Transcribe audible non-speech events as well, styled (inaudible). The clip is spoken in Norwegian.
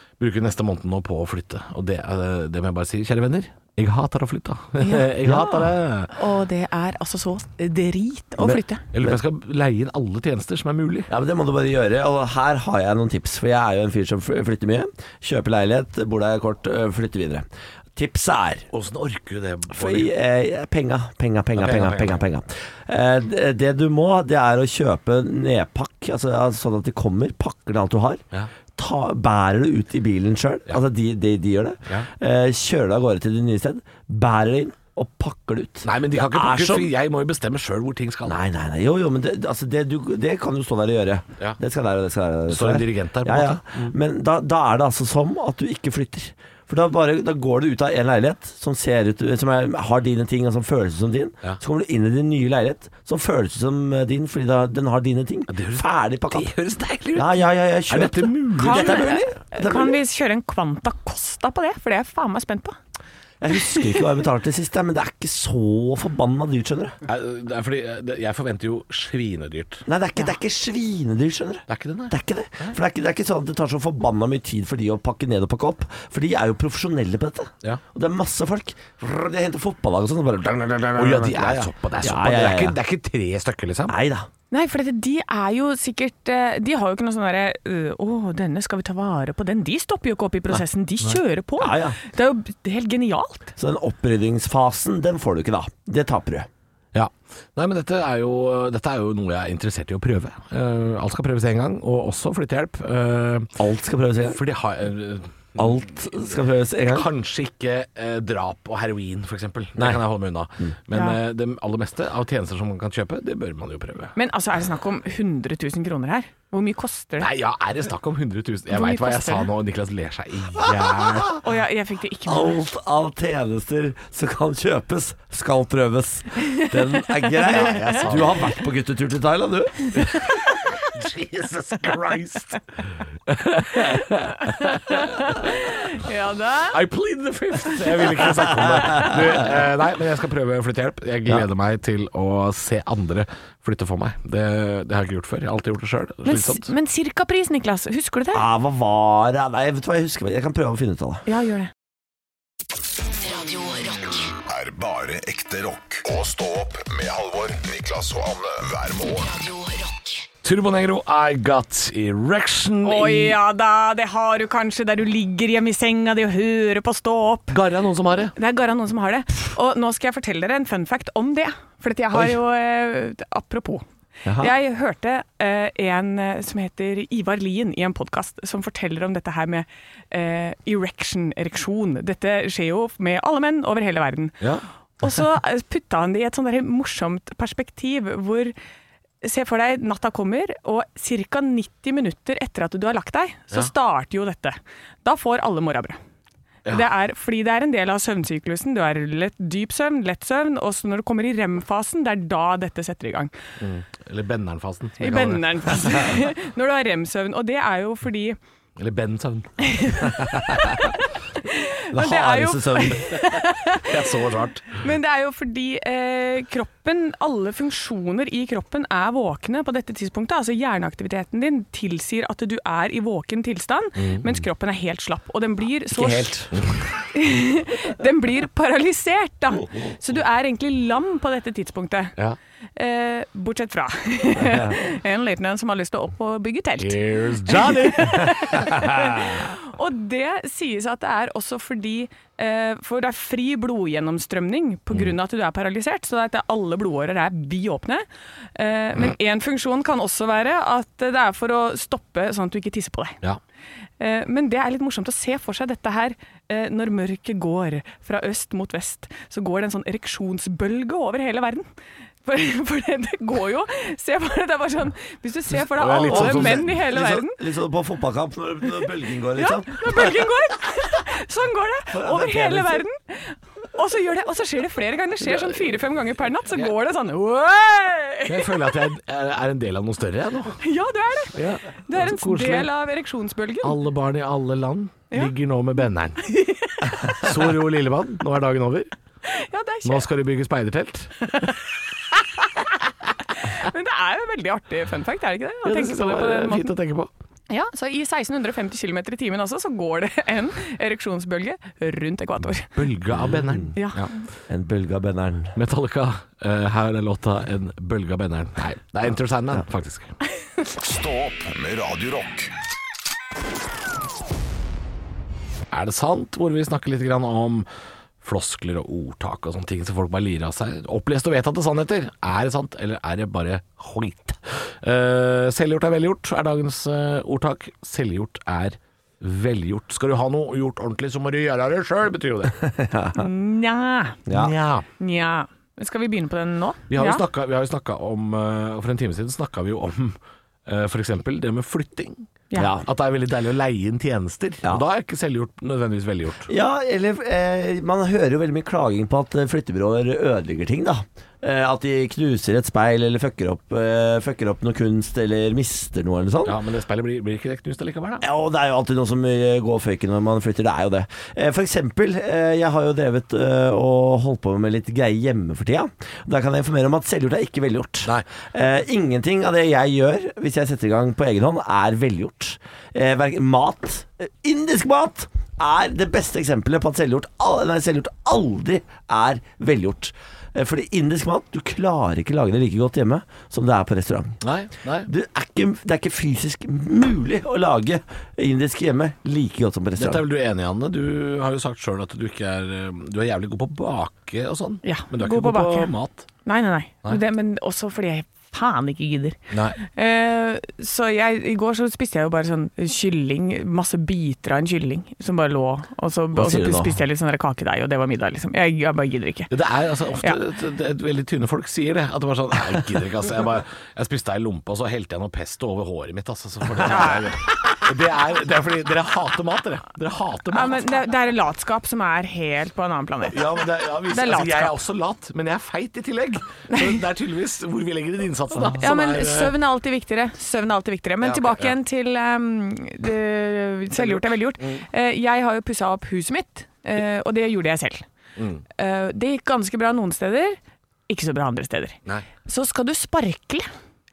bruke neste måned nå på å flytte. Og det, eh, det må jeg bare si, kjære venner. Jeg hater å flytte. (laughs) Jeg hater det. Og det er altså så drit å flytte. Jeg lurer på om jeg skal leie inn alle tjenester som er mulig. Ja, men Det må du bare gjøre. Og her har jeg noen tips. For jeg er jo en fyr som fly- flytter mye. Kjøper leilighet, bor der kort, øh, flytter videre. Tipset er Åssen orker du det? for, eh, penga, penga, penga, penga, penga, penga. Eh, d- det du må, det er å kjøpe nedpakk, altså, ja, sånn at de kommer, pakker ned alt du har. Ja. Ta, bærer det ut i bilen sjøl, altså de, de, de gjør det. Ja. Eh, kjører det av gårde til det nye sted, bærer det inn og pakker det ut. Nei, men de kan Det ikke er pakke ut, som- for jeg må jo bestemme sjøl hvor ting skal. Nei, nei, nei. Jo, jo, men det, altså det, du, det kan du stå der og gjøre. Ja. Det skal der og det skal der. og Står det skal en der. dirigent der, på ja, en Mm. ja. Men da, da er det altså som at du ikke flytter. For da, bare, da går du ut av en leilighet som, ser ut, som er, har dine ting, og som føles ut som din. Ja. Så kommer du inn i din nye leilighet som føles ut som eh, din, fordi da, den har dine ting. Ferdig pakka. Det høres deilig ut. Ja, ja, ja, ja, kjøp Er dette det. mulig? Kan, Dette er mulig. Dette er kan mulig. vi kjøre en Quanta Costa på det? For det er jeg faen meg spent på. Jeg husker ikke hva jeg betalte sist, jeg, men det er ikke så forbanna dyrt, skjønner du. Nei, Det er fordi eh, det- jeg forventer jo svinedyrt. Nei, det er ikke, det er ikke svinedyrt, skjønner du. Det er ikke det, nei. Det er ikke det. For det er ikke, det er ikke sånn at det tar så forbanna mye tid for de å pakke ned og pakke opp. For de er jo profesjonelle på dette. Ja. Og det er masse folk. Brr, De henter fotballag og sånn. og bare- Å ja, de er ja. såpass. Det er såpass. Ja, ja, ja, Det, er ja. ikke, det er ikke tre stykker, liksom. Nei da. Nei, for dette, de er jo sikkert eh, De har jo ikke noe sånn derre øh, 'Å, denne skal vi ta vare på', den. De stopper jo ikke opp i prosessen, de kjører på. Ja, ja. Det er jo b- helt genialt. Så den oppryddingsfasen, den får du ikke da. Det taper du. Ja. Nei, men dette er, jo, dette er jo noe jeg er interessert i å prøve. Eh, alt skal prøves én gang, og også flyttehjelp. Eh, Alt skal prøves en gang. for de har eh, Alt skal prøves en gang. kanskje ikke eh, drap og heroin, f.eks. Det Nei. kan jeg holde meg unna. Men Ja. eh, det aller meste av tjenester som man kan kjøpe, det bør man jo prøve. Men altså, er det snakk om 100 000 kroner her? Hvor mye koster det? Nei, ja, er det snakk om 100 000? Jeg Hvor mye veit hva jeg koster sa det? nå, og Niklas ler seg (laughs) i hjel. Å ja, jeg fikk det ikke med meg. Alt av tjenester som kan kjøpes, skal prøves. Den er grei. Du har vært på guttetur til Thailand, du. (laughs) Jesus Christ! Ja da. I plead the fifth! Jeg vil ikke snakke om det. Du, eh, nei, men jeg skal prøve flyttehjelp. Jeg gleder meg til å se andre flytte for meg. Det, det har jeg ikke gjort før. Jeg har alltid gjort det sjøl. Men, s- Slitsomt. men cirkapris, Niklas. Husker du det? Ja, Ah, hva var det? Nei, vet du hva, jeg husker Jeg kan prøve å finne ut av det. Ja, gjør det. Radio Rock. er bare ekte rock. Og stå opp med Halvor, Niklas og Anne hver morgen. Radio Rock. Turbonegro, I got erection Å ja da, det har du kanskje der du ligger hjemme i senga di og hører på Stå opp. i Garra, noen som har det? Det er garant noen som har det. Og nå skal jeg fortelle dere en fun fact om det. For at jeg har jo eh, Apropos. Jeg hørte eh, en eh, som heter Ivar Lien i en podkast som forteller om dette her med eh, erection, ereksjon. Dette skjer jo med alle menn over hele verden. Ja. (laughs) Og så eh, putta han det i et sånn derre morsomt perspektiv hvor Se for deg natta kommer, og ca. 90 minutter etter at du har lagt deg, så starter jo dette. Da får alle morrabrød. Det er, fordi det er en del av søvnsyklusen. Du har lett, dyp søvn, lett søvn, og så når du kommer i REM-fasen, det er da dette setter i gang. Eller Benneren-fasen. som I jeg kaller det. benderen-fasen. (laughs) når du har REM-søvn. Og det er jo fordi Eller Ben-søvn. Den det er jo- hardeste (laughs) søvnen. Jeg sover svart. Men det er jo fordi eh, kroppen, alle funksjoner i kroppen er våkne på dette tidspunktet. Altså hjerneaktiviteten din tilsier at du er i våken tilstand, mens kroppen er helt slapp. Og den blir så Ikke helt. Den blir paralysert, da. Så du er egentlig lam på dette tidspunktet. Ja. Eh, bortsett fra en liten en som har lyst til å opp og bygge telt. Here's Johnny! Og det sies at det er også fordi eh, For det er fri blodgjennomstrømning Mm. pga. at du er paralysert, så det er at alle blodårer er biåpne. Eh, men Mm. én funksjon kan også være at det er for å stoppe sånn at du ikke tisser på deg. Ja. Eh, Men det er litt morsomt å se for seg dette her. eh, Når mørket går fra øst mot vest, så går det en sånn ereksjonsbølge over hele verden. For, (laughs) for det, det går jo Se for deg, det er bare sånn Hvis du ser for deg Og det er litt alle sånn som- menn i hele litt verden sånn, litt sånn på fotballkamp når, når bølgen går, Ja, liksom. når bølgen (laughs) går! Sånn går det. Over det er hele litt- verden. Og så, gjør det, og så skjer det flere ganger. Det skjer sånn fire-fem ganger per natt. Så går det sånn «Oi!» Jeg føler at jeg er er en del av noe større jeg, nå. Ja, du er det. Ja. Du er en Så koselig. del av ereksjonsbølgen. Alle barn i alle land ligger nå med (laughs) benneren. Så ro, lille mann. Nå er dagen over. Ja, det er Nå kjent. skal du bygge speidertelt. Men det er jo en veldig artig fun fact, er det ikke det? Å Ja, det tenke synes på jeg det på var eh, den måten. fint å tenke på. Ja, så i 1650 km i timen også, så går det en ereksjonsbølge rundt ekvator. Bølge av benneren. Ja. En bølge av benneren. Metallica, eh, her er låta 'En bølge av benneren'. Nei, det er Entertainment, faktisk. Stå opp med Radio Rock. Er det sant? Hvor vi snakker litt grann om floskler og ordtak og sånne ting som folk bare lirer av seg. Opplest og vedtatte sannheter. Er det sant, eller er det bare hoit? Eh, selvgjort er velgjort, er dagens eh, ordtak. Selvgjort er velgjort. Skal du ha noe gjort ordentlig, så må du gjøre det sjøl, betyr jo det. Nja, Ja. Nja. nja. Skal vi begynne på den nå? Vi har jo ja. snakka, vi har jo snakka om eh, For en time siden snakka vi jo om eh, for f.eks. det med flytting. Ja. Ja. At det er veldig deilig å leie inn tjenester. Ja. Og da er ikke selvgjort nødvendigvis velgjort. Ja, eller eh, man hører jo veldig mye klaging på at eh, flyttebyråer ødelegger ting, da. Eh, at de knuser et speil eller fucker opp, eh, fucker opp noe kunst eller mister noe eller sånn. noe sånt. Ja, men det speilet blir, blir ikke knust allikevel, da. Ja, og det er jo alltid noe som eh, går føyken når man flytter, det er jo det. Eh, For eksempel, eh, jeg har jo drevet eh, og holdt på med litt greier hjemme for tida. Der kan jeg informere om at selvgjort er ikke velgjort. Eh, Ingenting av det jeg gjør hvis jeg setter i gang på egen hånd, er velgjort. Eh, hverken Mat, eh, indisk mat, er det beste eksempelet på at selvgjort, al- nei, selvgjort aldri er velgjort. Eh, Fordi indisk mat, du klarer ikke lage det like godt hjemme som det er på restaurant. Nei, nei. Det er, ikke, det er ikke fysisk mulig å lage indisk hjemme like godt som på Dette er restaurant. vel du enig i, Anne. Du har jo sagt sjøl at du ikke er eh, Du er jævlig god på å bake og sånn, Ja, men du er god ikke god på på, å bake. mat. Nei, nei, nei. Det, men også fordi jeg faen ikke gidder. Nei. Eh, så jeg, i går så spiste jeg jo bare sånn kylling, masse biter av en kylling som bare lå, og så, og så sier du nå? spiste jeg litt sånn der kakedeig, og det var middag, liksom. Jeg, jeg bare gidder ikke. Det er altså ofte Ja. det, det, Veldig tynne folk sier det. At det bare sånn Nei, jeg gidder ikke, altså. Jeg, bare, jeg spiste ei lompe, og så helte jeg noe pesto over håret mitt, altså. Så for det, er, det, er, det er fordi dere hater mat, dere. Dere hater mat. Ja, men det, det er en latskap som er helt på en annen planet. Ja, men det, er- ja, hvis, Det er altså, jeg er latskap. også lat, men jeg er feit i tillegg. Så det er tydeligvis hvor vi legger din innsatsen, da. Ja, som men er, eh, søvn er alltid viktigere. Søvn er alltid viktigere. Men Ja, ok, tilbake ja. igjen til ehm, det, selvgjort er velgjort. Mm. Eh, jeg har jo pussa opp huset mitt, eh, og det gjorde jeg selv. Mm. Eh, det gikk ganske bra noen steder, ikke så bra andre steder. Nei. Så skal du sparkle.